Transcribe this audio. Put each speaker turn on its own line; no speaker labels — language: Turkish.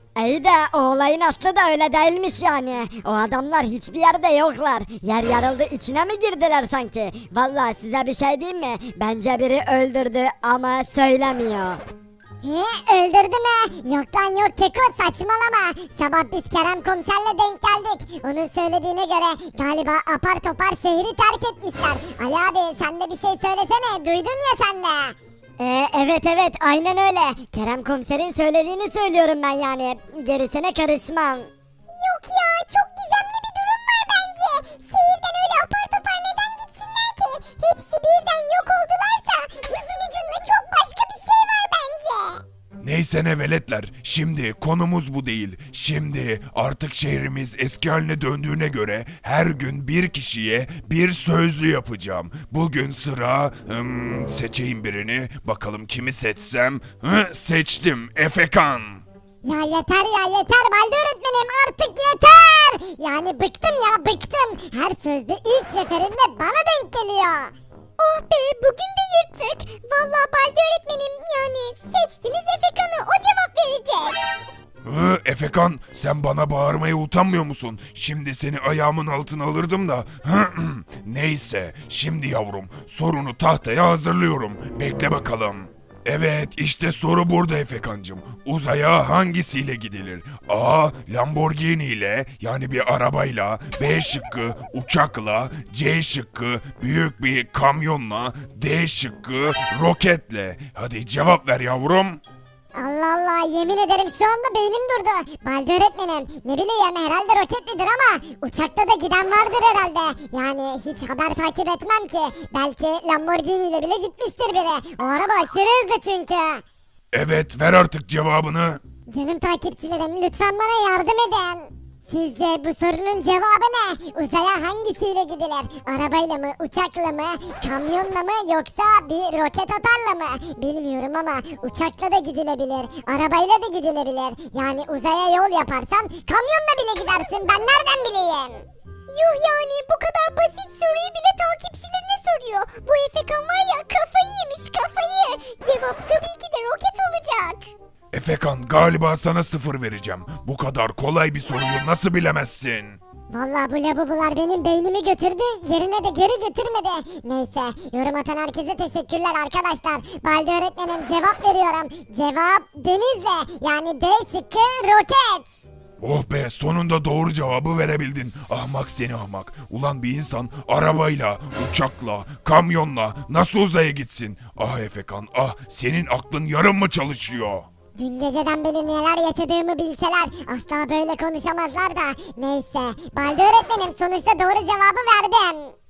İyi de o olayın aslı da öyle değilmiş yani. O adamlar hiçbir yerde yoklar. Yer yarıldı içine mi girdiler sanki? Vallahi size bir şey diyeyim mi? Bence biri öldürdü ama söylemiyor.
He öldürdü mü? Yok lan yok Keko saçmalama. Sabah biz Kerem komiserle denk geldik. Onun söylediğine göre galiba apar topar şehri terk etmişler. Ali abi sen de bir şey söylesene duydun ya sen de.
Ee, evet evet aynen öyle. Kerem komiserin söylediğini söylüyorum ben yani. Gerisine karışmam.
Yok ya çok gizemli
Neyse ne veletler, şimdi konumuz bu değil. Şimdi artık şehrimiz eski haline döndüğüne göre her gün bir kişiye bir sözlü yapacağım. Bugün sıra... hmm, seçeyim birini. Bakalım kimi seçsem. Hı, seçtim. Efekan.
Ya yeter ya yeter Balde öğretmenim artık yeter. Yani bıktım ya bıktım. Her sözde ilk seferinde bana denk geliyor. Oh be bugün de yırttık. Vallahi Balde öğretmenim yani seçtiniz Efekan'ı o cevap verecek.
Hı, Efekan sen bana bağırmaya utanmıyor musun? Şimdi seni ayağımın altına alırdım da. Neyse şimdi yavrum sorunu tahtaya hazırlıyorum. Bekle bakalım. Evet işte soru burada Efekancım. Uzaya hangisiyle gidilir? A. Lamborghini ile yani bir arabayla. B şıkkı uçakla. C şıkkı büyük bir kamyonla. D şıkkı roketle. Hadi cevap ver yavrum.
Allah Allah yemin ederim şu anda beynim durdu. Balde öğretmenim ne bileyim herhalde roketlidir ama uçakta da giden vardır herhalde. Yani hiç haber takip etmem ki. Belki Lamborghini ile bile gitmiştir biri. O araba aşırı hızlı çünkü.
Evet ver artık cevabını.
Canım takipçilerim lütfen bana yardım edin. Sizce bu sorunun cevabı ne? Uzaya hangisiyle gidilir? Arabayla mı, uçakla mı, kamyonla mı yoksa bir roket atarla mı? Bilmiyorum ama uçakla da gidilebilir, arabayla da gidilebilir. Yani uzaya yol yaparsan kamyonla bile gidersin ben nereden bileyim? Yuh yani bu kadar basit soruyu bile takipçilerine soruyor. Bu Efekan var ya kafayı yemiş kafayı. Cevap tabii ki de roket olacak.
Efekan galiba sana sıfır vereceğim. Bu kadar kolay bir soruyu nasıl bilemezsin?
Vallahi bu labubular benim beynimi götürdü, yerine de geri getirmedi. Neyse, yorum atan herkese teşekkürler arkadaşlar. Balde öğretmenim cevap veriyorum. Cevap Denizle, yani D şıkkı roket.
Oh be sonunda doğru cevabı verebildin. Ahmak seni ahmak. Ulan bir insan arabayla, uçakla, kamyonla nasıl uzaya gitsin? Ah Efekan ah senin aklın yarım mı çalışıyor?
Dün geceden beri neler yaşadığımı bilseler asla böyle konuşamazlar da. Neyse, Balde öğretmenim sonuçta doğru cevabı verdim.